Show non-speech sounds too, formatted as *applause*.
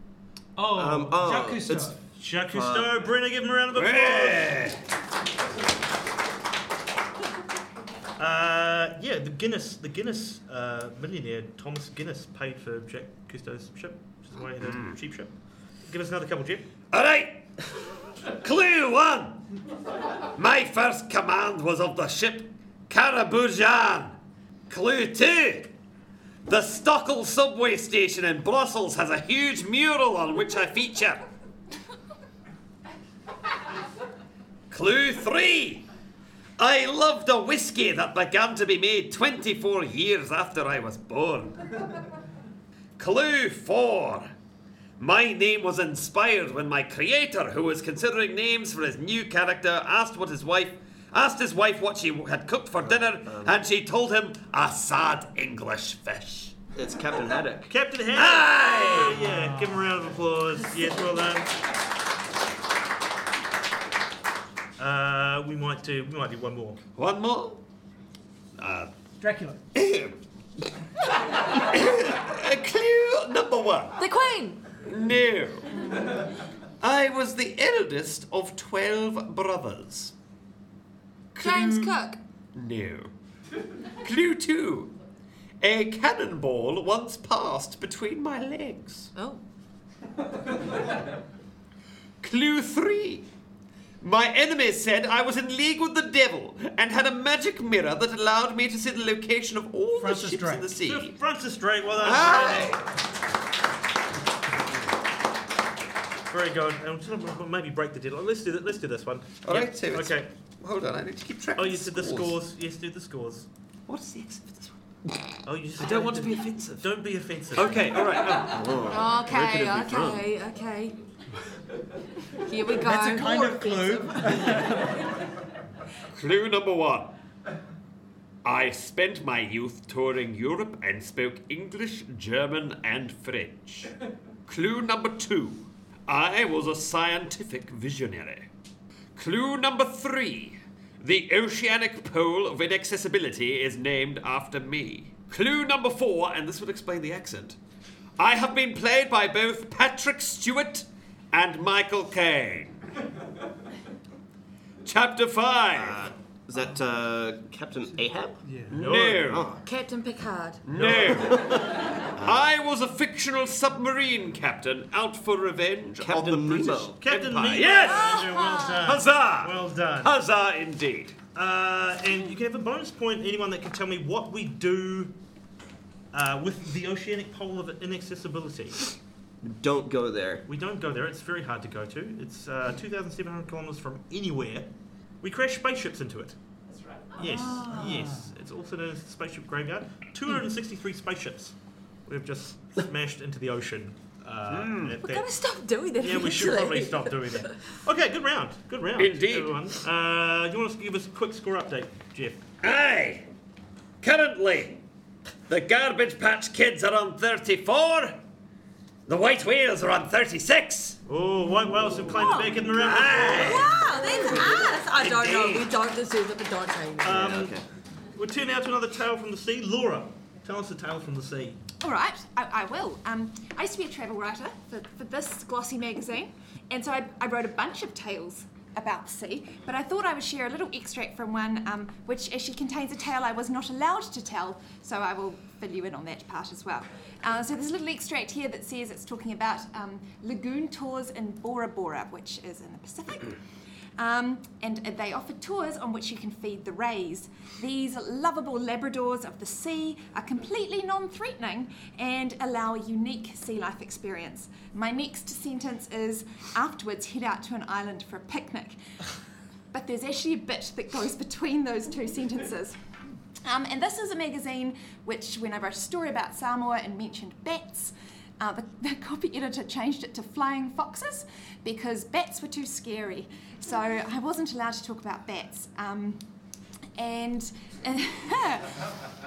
Oh, Um, oh, Jacques Cousteau. it's- Jacques Cousteau, Brenner, give him a round of applause. Hey! Uh, yeah, the Guinness, the Guinness uh, millionaire Thomas Guinness paid for Jack Cousteau's ship, which is why he had Mm. a cheap ship. Give us another couple, Jeff. All right. Clue one. My first command was of the ship Karabujan. Clue two. The Stockholm subway station in Brussels has a huge mural on which I feature. Clue three. I loved a whiskey that began to be made 24 years after I was born. Clue four. My name was inspired when my creator, who was considering names for his new character, asked what his wife asked his wife what she had cooked for dinner, and she told him a sad English fish. It's Captain Haddock. Captain Harry. Aye! Yeah, give him a round of applause. Yes, well done. Uh, we might do, we might do one more. One more. *coughs* Dracula. Uh, clue number one. *laughs* The Queen! No. I was the eldest of twelve brothers. Mm. James Cook. No. Clue two. A cannonball once passed between my legs. Oh. Clue three. My enemies said I was in league with the devil and had a magic mirror that allowed me to see the location of all Francis the ships Drake. in the sea. Ah! Francis Drake, well done. Aye. Very good. I'm just gonna maybe break the deadline. Let's do that. Let's do this one. All Yeah, right, so it's- Okay. Hold on, I need to keep track. Oh, of you did the scores. Yes, do the scores. What is the X of this one? Oh, you just I don't want to be offensive. Don't be offensive. Okay, all right. no. Okay, it be from? okay, *laughs* okay. Here we go. That's a kind of clue. Clue number one. I spent my youth touring Europe and spoke English, German, and French. Clue number two. I was a scientific visionary. Clue number three. The oceanic pole of inaccessibility is named after me. Clue number four, and this would explain the accent. I have been played by both Patrick Stewart and Michael Caine. Chapter five. Is that uh, Captain Ahab? No. Captain Picard. No. I was a fictional submarine captain out for revenge on the Captain British Nemo. Captain Empire. Nemo. Yes! Andrew, well done. Huzzah! Well done. Huzzah indeed. Uh, and you can have a bonus point, anyone that can tell me what we do uh, with the oceanic pole of inaccessibility. Don't go there. We don't go there, it's very hard to go to. It's uh, 2,700 kilometres from anywhere. We crash spaceships into it. That's right. Yes, yes. It's It's also known as the Spaceship Graveyard. 263 spaceships we've just smashed into the ocean. Uh, at We've that- got to stop doing that. yeah, we should probably eventually. stop doing that. Okay, good round. Good round. Indeed. Everyone. Uh, you want to give us a quick score update, Jeff? Aye. Currently, the Garbage Patch Kids are on 34. The White Whales are on 36. Oh, White Whales have claimed the back in the round. Aye. Wow, that's us. I don't know. We don't deserve it, but don't say anything. Um, Yeah, okay. We'll turn now to another tale from the sea. Laura, tell us a tale from the sea. All right, I, I will. Um, I used to be a travel writer for, for this glossy magazine, and so I, I wrote a bunch of tales about the sea, but I thought I would share a little extract from one um, which actually contains a tale I was not allowed to tell, so I will fill you in on that part as well. Uh, so there's a little extract here that says it's talking about um, lagoon tours in Bora Bora, which is in the Pacific. Um, and they offer tours on which you can feed the rays. These lovable Labradors of the sea are completely non threatening and allow a unique sea life experience. My next sentence is afterwards, head out to an island for a picnic. But there's actually a bit that goes between those two sentences. Um, and this is a magazine which, when I wrote a story about Samoa and mentioned bats, uh, the, *laughs* the copy editor changed it to flying foxes because bats were too scary. So I wasn't allowed to talk about bats. Um, and. *laughs*